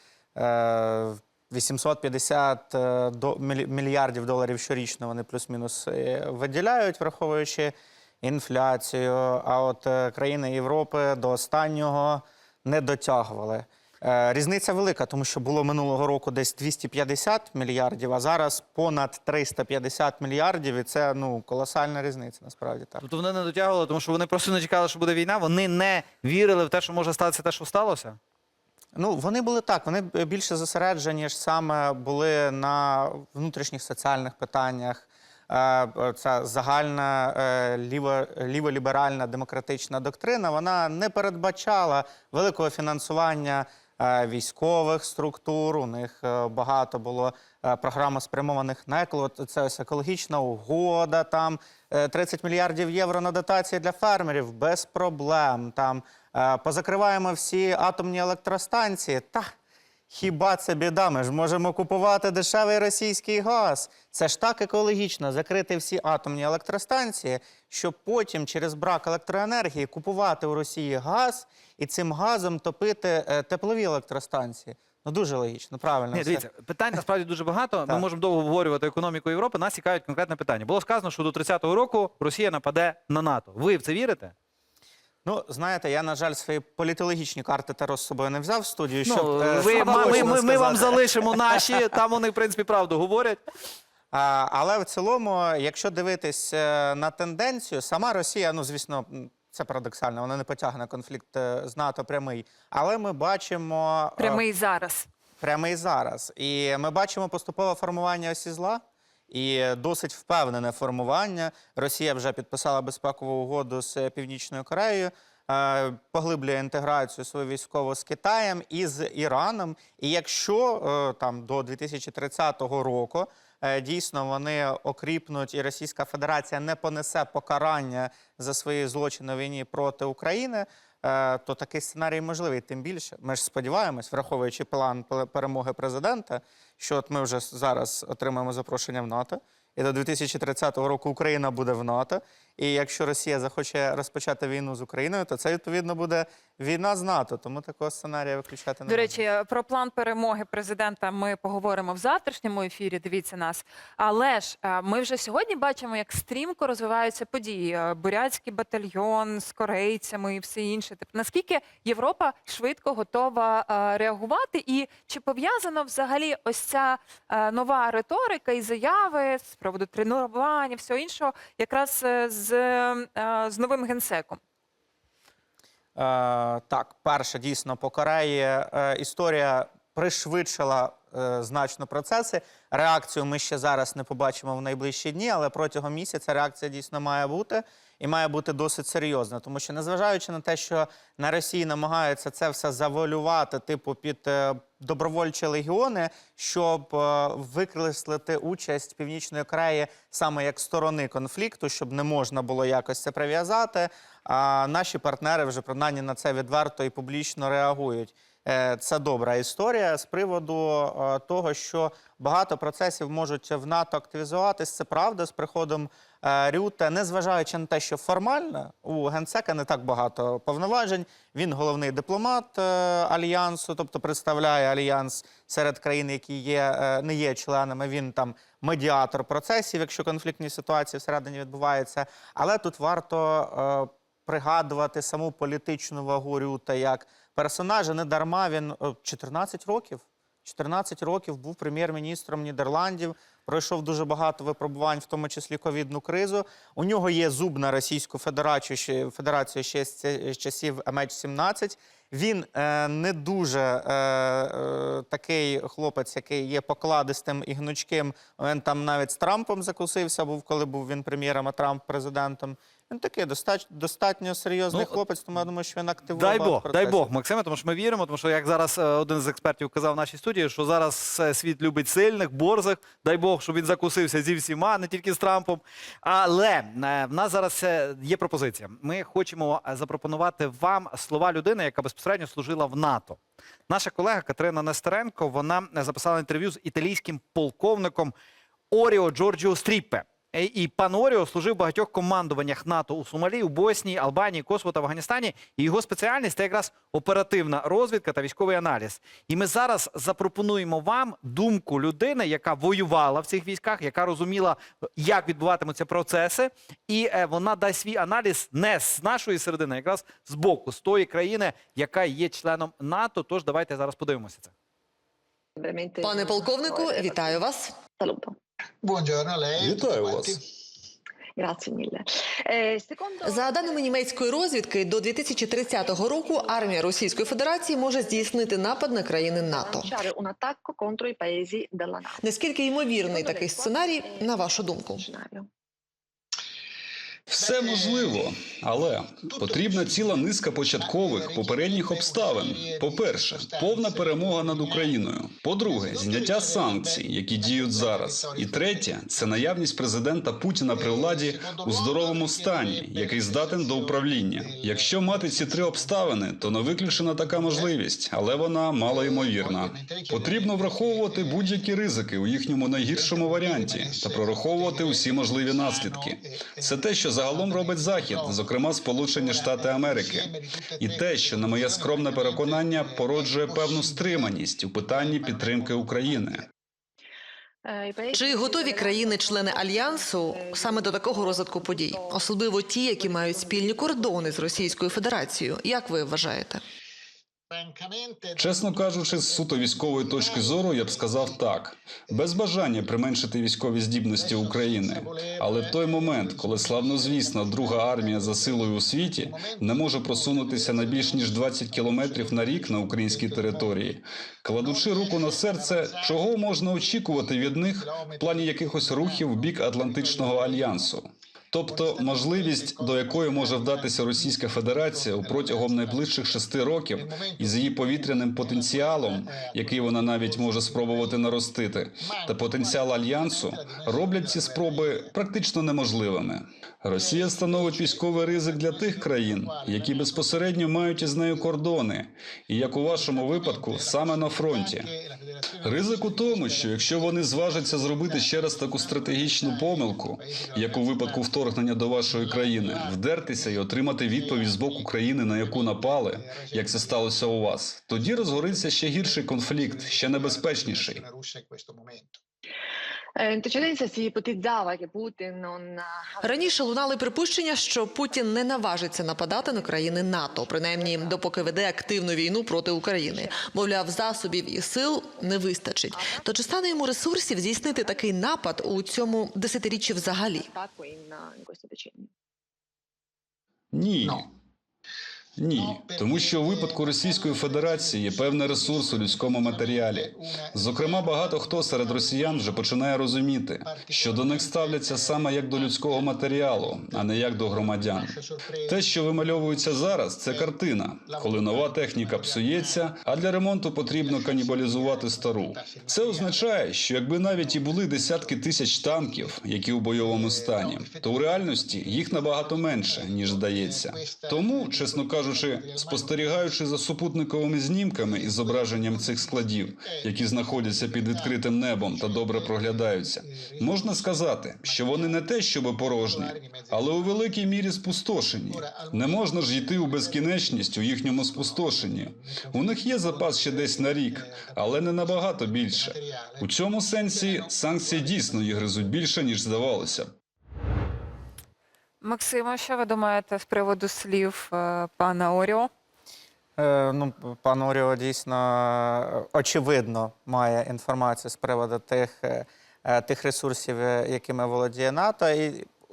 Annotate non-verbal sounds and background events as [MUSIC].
Е, 850 е, мілі- мільярдів доларів щорічно вони плюс-мінус е, виділяють, враховуючи інфляцію. А от е, країни Європи до останнього не дотягували. Е, Різниця велика, тому що було минулого року десь 250 мільярдів, а зараз понад 350 мільярдів. І це ну колосальна різниця. Насправді так. Тобто вони не дотягували, тому що вони просто не чекали, що буде війна. Вони не вірили в те, що може статися те, що сталося. Ну, вони були так, вони більше зосереджені ж саме були на внутрішніх соціальних питаннях. Е, Ця загальна е, ліво, ліволіберальна демократична доктрина вона не передбачала великого фінансування військових структур. У них е, багато було е, програм спрямованих на еко. Це ось екологічна угода, там е, 30 мільярдів євро на дотації для фермерів без проблем. Там е, позакриваємо всі атомні електростанції. Та хіба це біда? Ми ж можемо купувати дешевий російський газ. Це ж так екологічно закрити всі атомні електростанції, щоб потім через брак електроенергії купувати у Росії газ і цим газом топити е, теплові електростанції. Ну дуже логічно, правильно. Ні, дивіться, питань насправді дуже багато. Ми можемо довго обговорювати економіку Європи. Нас цікавить конкретне питання. Було сказано, що до 30-го року Росія нападе на НАТО. Ви в це вірите? Ну, знаєте, я, на жаль, свої політологічні карти Таро з собою не взяв в студію, щоб Ну, е, ви, щоб ми, ми, ми, ми вам залишимо [LAUGHS] наші, там вони, в принципі, правду говорять. А, але в цілому, якщо дивитись е, на тенденцію, сама Росія, ну звісно, це парадоксально, вона не потягне конфлікт е, з НАТО прямий. Але ми бачимо е, Прямий зараз. прямий зараз. І ми бачимо поступове формування осі зла. І досить впевнене формування. Росія вже підписала безпекову угоду з Північною Кореєю, е, поглиблює інтеграцію свою військову з Китаєм і з Іраном. І якщо е, там до 2030 року е, дійсно вони окріпнуть, і Російська Федерація не понесе покарання за свої злочини війні проти України. То такий сценарій можливий. Тим більше, ми ж сподіваємось, враховуючи план пе- перемоги президента, що от ми вже зараз отримаємо запрошення в НАТО, і до 2030 року Україна буде в НАТО. І якщо Росія захоче розпочати війну з Україною, то це відповідно буде війна з НАТО. Тому такого сценарія виключати не До можна. речі, про план перемоги президента ми поговоримо в завтрашньому ефірі. Дивіться нас. Але ж е, ми вже сьогодні бачимо, як стрімко розвиваються події. Е, Бурятський батальйон з корейцями і все інше. Тобто, наскільки Європа швидко готова е, реагувати, і чи пов'язано взагалі ось ця е, нова риторика і заяви з приводу тренування, всього іншого, якраз е, з, е, з новим генсеком? Е, так, перше, дійсно, по Кореї е, історія пришвидшила е, значно процеси. Реакцію ми ще зараз не побачимо в найближчі дні, але протягом місяця реакція дійсно має бути і має бути досить серйозна. Тому що, незважаючи на те, що на Росії намагаються це все завуалювати, типу під е, добровольчі легіони, щоб е, викреслити участь Північної Кореї саме як сторони конфлікту, щоб не можна було якось це прив'язати. А наші партнери вже принаймні на це відверто і публічно реагують. Е, Це добра історія з приводу е, того, що багато процесів можуть в НАТО активізуватись. Це правда з приходом е, Рюте, незважаючи на те, що формально у генсека не так багато повноважень. Він головний дипломат альянсу, тобто представляє альянс серед країн, які є не є членами. Він там медіатор процесів, якщо конфліктні ситуації всередині відбуваються. Але тут варто. Е, пригадувати саму політичну вагу Рюта як персонажа. Не дарма він е, 14 років. 14 років був прем'єр-міністром Нідерландів, пройшов дуже багато випробувань, в тому числі ковідну кризу. У нього є зуб на Російську Федерацію ще, Федерацію ще з, часів MH17. Він е, не дуже е, е, такий хлопець, який є покладистим і гнучким. Він там навіть з Трампом закусився, був коли був він прем'єром, а Трамп президентом. Він такий достатньо, достатньо серйозний Ну, хлопець, тому я думаю, що він активував Дай Бог, дай. Бог, Максиме, тому що ми віримо, тому що як зараз е, один з експертів казав в нашій студії, що зараз е, світ любить сильних, борзих. Дай Бог, щоб він закусився зі всіма, не тільки з Трампом. Але е, в нас зараз є пропозиція. Ми хочемо запропонувати вам слова людини, яка безпосередньо служила в НАТО. Наша колега Катерина Нестеренко вона е, записала інтерв'ю з італійським полковником Оріо Джорджіо Стріппе. Е, І пан Оріо служив в багатьох командуваннях НАТО у Сомалі, у Боснії, Албанії, Косово та Афганістані. І його спеціальність це якраз оперативна розвідка та військовий аналіз. І ми зараз запропонуємо вам думку людини, яка воювала в цих військах, яка розуміла, як відбуватимуться процеси, і е, вона дасть свій аналіз не з нашої середини, а якраз з боку, з тої країни, яка є членом НАТО. Тож давайте зараз подивимося це. Пане полковнику, вітаю вас. Buongiorno a lei. Вітаю вас. Eh, За даними німецької розвідки, до 2030 року армія Російської Федерації може здійснити напад на країни НАТО. Наскільки ймовірний такий сценарій, на вашу думку? Все можливо, але потрібна ціла низка початкових попередніх обставин. По-перше, повна перемога над Україною. По-друге, зняття санкцій, які діють зараз. І третє це наявність президента Путіна при владі у здоровому стані, який здатен до управління. Якщо мати ці три обставини, то не виключена така можливість, але вона малоймовірна. Потрібно враховувати будь-які ризики у їхньому найгіршому варіанті та прораховувати усі можливі наслідки. Це те, що загалом робить Захід, зокрема Сполучені Штати Америки, і те, що на моє скромне переконання породжує певну стриманість у питанні підтримки України. Чи готові країни-члени альянсу саме до такого розвитку подій, особливо ті, які мають спільні кордони з Російською Федерацією? Як ви вважаєте? Чесно кажучи, з суто військової точки зору я б сказав так: без бажання применшити військові здібності України. Але в той момент, коли славнозвісна друга армія за силою у світі не може просунутися на більш ніж 20 кілометрів на рік на українській території, кладучи руку на серце, чого можна очікувати від них в плані якихось рухів в бік Атлантичного альянсу? Тобто можливість, до якої може вдатися Російська Федерація протягом найближчих шести років, із її повітряним потенціалом, який вона навіть може спробувати наростити, та потенціал альянсу роблять ці спроби практично неможливими. Росія становить військовий ризик для тих країн, які безпосередньо мають із нею кордони, і як у вашому випадку, саме на фронті. Ризик у тому, що якщо вони зважаться зробити ще раз таку стратегічну помилку, як у випадку вторгнення до вашої країни, вдертися і отримати відповідь з боку країни, на яку напали, як це сталося у вас, тоді розгориться ще гірший конфлікт, ще небезпечніший. Non Раніше лунали припущення, що Путін не наважиться нападати на країни НАТО, принаймні допоки веде активну війну проти України. Мовляв, засобів і сил не вистачить. То чи стане йому ресурсів здійснити такий напад у цьому десятиріччі взагалі? Ні. Ні, тому що у випадку Російської Федерації є певний ресурс у людському матеріалі. Зокрема, багато хто серед росіян вже починає розуміти, що до них ставляться саме як до людського матеріалу, а не як до громадян. Те, що вимальовується зараз, це картина, коли нова техніка псується, а для ремонту потрібно канібалізувати стару. Це означає, що якби навіть і були десятки тисяч танків, які у бойовому стані, то у реальності їх набагато менше ніж здається. Тому, чесно кажучи, спостерігаючи за супутниковими знімками із зображенням цих складів, які знаходяться під відкритим небом та добре проглядаються, можна сказати, що вони не те, щоби порожні, але у великій мірі спустошені. Не можна ж йти у безкінечність у їхньому спустошенні. У них є запас ще десь на рік, але не набагато більше. У цьому сенсі санкції дійсно їх гризуть більше ніж здавалося. Максима, що ви думаєте з приводу слів е, пана Оріо? Е, ну, пан Оріо дійсно е, очевидно має інформацію з приводу тих, тих ресурсів, якими володіє НАТО. І